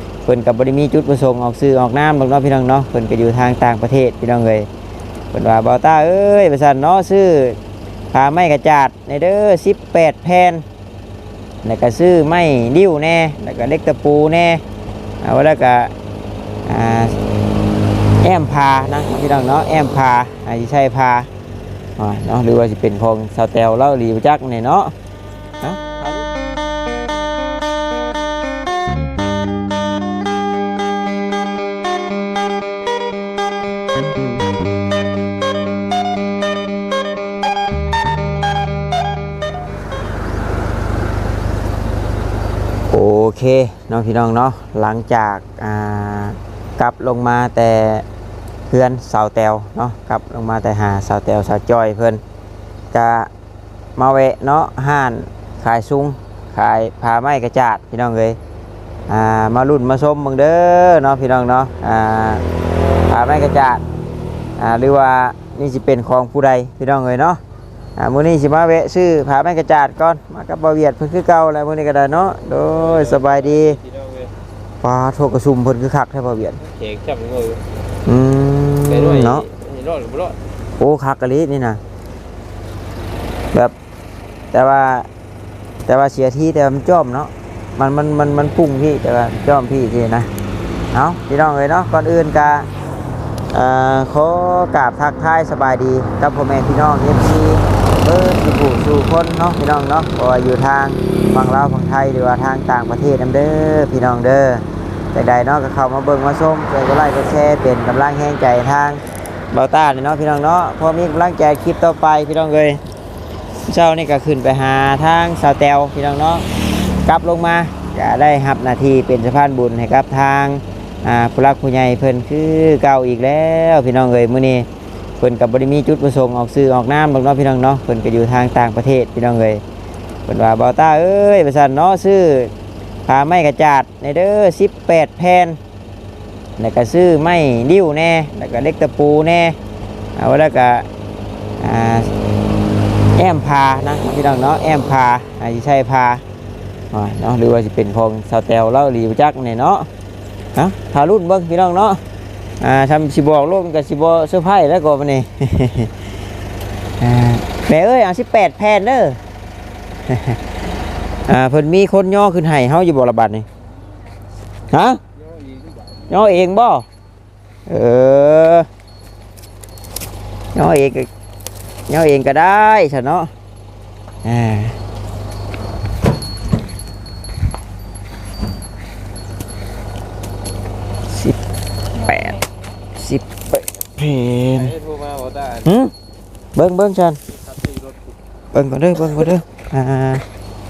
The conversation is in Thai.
เพิ่นก็บ่ได้มีจุดประสงค์ออกซื้อออกน้ำหรอกเนาะพี่น้องเนาะเพิ่นก็อยู่ทางต่างประเทศพี่น้องเอ้ยเพิ่นว่าบ่าวตาเอ้ยว่าซั่นเนาะซื้อผ้าไม้กระจาดในเด้อ18แผ่นแล้วก็ซื้อไม้ดิ้วแน่แล้วก็เล็กตะปูแน่เอาแล้วก็อ่าแอมพานะพี่น้องเนาะแอมพาอาจสิใช่พาอ่าเนาะหรือว่าสิเป็นของสาวแตวเล่าหลีบจักเนี่เนาะเนาะ เคน้องพี่น้องเนาะหลังจากอ่ากลับลงมาแต่เพื่อนสาวแตวเนาะกลับลงมาแต่หาสาวแตวสาวจอยเพื่อนจะมาแวะเนาะห้านขายซุ้งขายผ้าไหมกระจาดพี่น้องเลยอ่ามารุ่นมาชมเมืองเด้อเนาะพี่น้องเนาะอ่าผ้าไหมกระจาดอ่าหรือว่านี่สิเป็นของผู้ใดพี่น้องเลยเนาะ อ่ามื้อนี้สิมาแวะซื้อผ้าไหมกระจาดก่อนมากับบ่าวเวียดเพิ่นคือเก่าแล้วมื้อนี้ก็ได้เนาะโดยสบายดีพี่น้องเว้ยปลาโทกระซุมเพิ่นคือคักแท้บ่าวเวียดเค้กจับมืออืไปด้วยมเนาะรอดหรือไม่รอดโอ้คักกะลินี่นะแบบแต่ว่าแต่ว่าเสียที่แต่ว่ามันจ้อมเนาะมันมันมันมันพุ่งพี่แต่ว่าจ้อมพี่ทีนะเอาพี่น้องเลยเนาะก่อนอื่นกาเอ่อขอกราบทักทายสบายดีกับพ่อแม่พี่น้องเอฟซี เออสู่ผู้สู่คนเนาะพี่น้องเนาะเพราะว่าอยู่ทางฝั่งลาวฝั่งไทยหรือว่าทางต่างประเทศนํเด้อพี่น้องเด้อแต่ใดเนาะก็เข้ามาเบิ่งมาชมช่วยกดไลค์กดแชร์เป็นกำลังแห่งใจทางเบาต้าเนาะพี่น้องเนาะพอมีกำลังใจคลิปต่อไปพี่น้องเลยเช้านี่ก็ขึ้นไปหาทางสาวแตวพี่น้องเนาะกลับลงมาจะได้รับนาทีเป็นสะพานบุญให้กับทางอ่าผู้รักผู้ใหญ่เพิ่นคือเก่าอีกแล้ว พี่น้องเลยมื้อนี้ พิ่นกับบริมีจุดประสงค์ออกซื้อออกน้ำหรอกเนาะพี่น้องเนาะเพิ่นก็อยู่ทางต่างประเทศพี่น้องเลยเพิ่นว่าบาต้าเอ้ยประสันเนาะซื้อผ้าไม้กระจาดในเด้อ18แปดแผ่นแล้วก็ซื้อไม้ดิ้วแน่แล้วก็เล็กตะปูแน่เอาแล้วก็แอมพานะพี่น้องเนาะแอมพาอาจจะใช่พาเนาะหรือว่าจะเป็นของสาวแตวเล่าหลีบจักเนี่ยเนาะนะพารุ่นเบิ้งพี่น้องเนาะ อ่าทำสิบอกโลกมันกับสิบเสื้อร์ไผ่แล้วก็มันนี่แม่เอ้ยเอาสิแปดแผ่นเด้ออ่าเพิ่นมีคนย่อขึ้นให้เฮาอยู่บ่ระบาดนี่ฮะย่อเองบ่เออย่อเองก็ย่อเองก็ได้ฉันเนาะอ่าสิบแปดสิบแปด เพนให้โทรมาบอกได้หืมเบิ้งเบิ้งฉันครับที่รถเบิ้งก่อนเด้อเบิ้งก่อนเด้ออ่า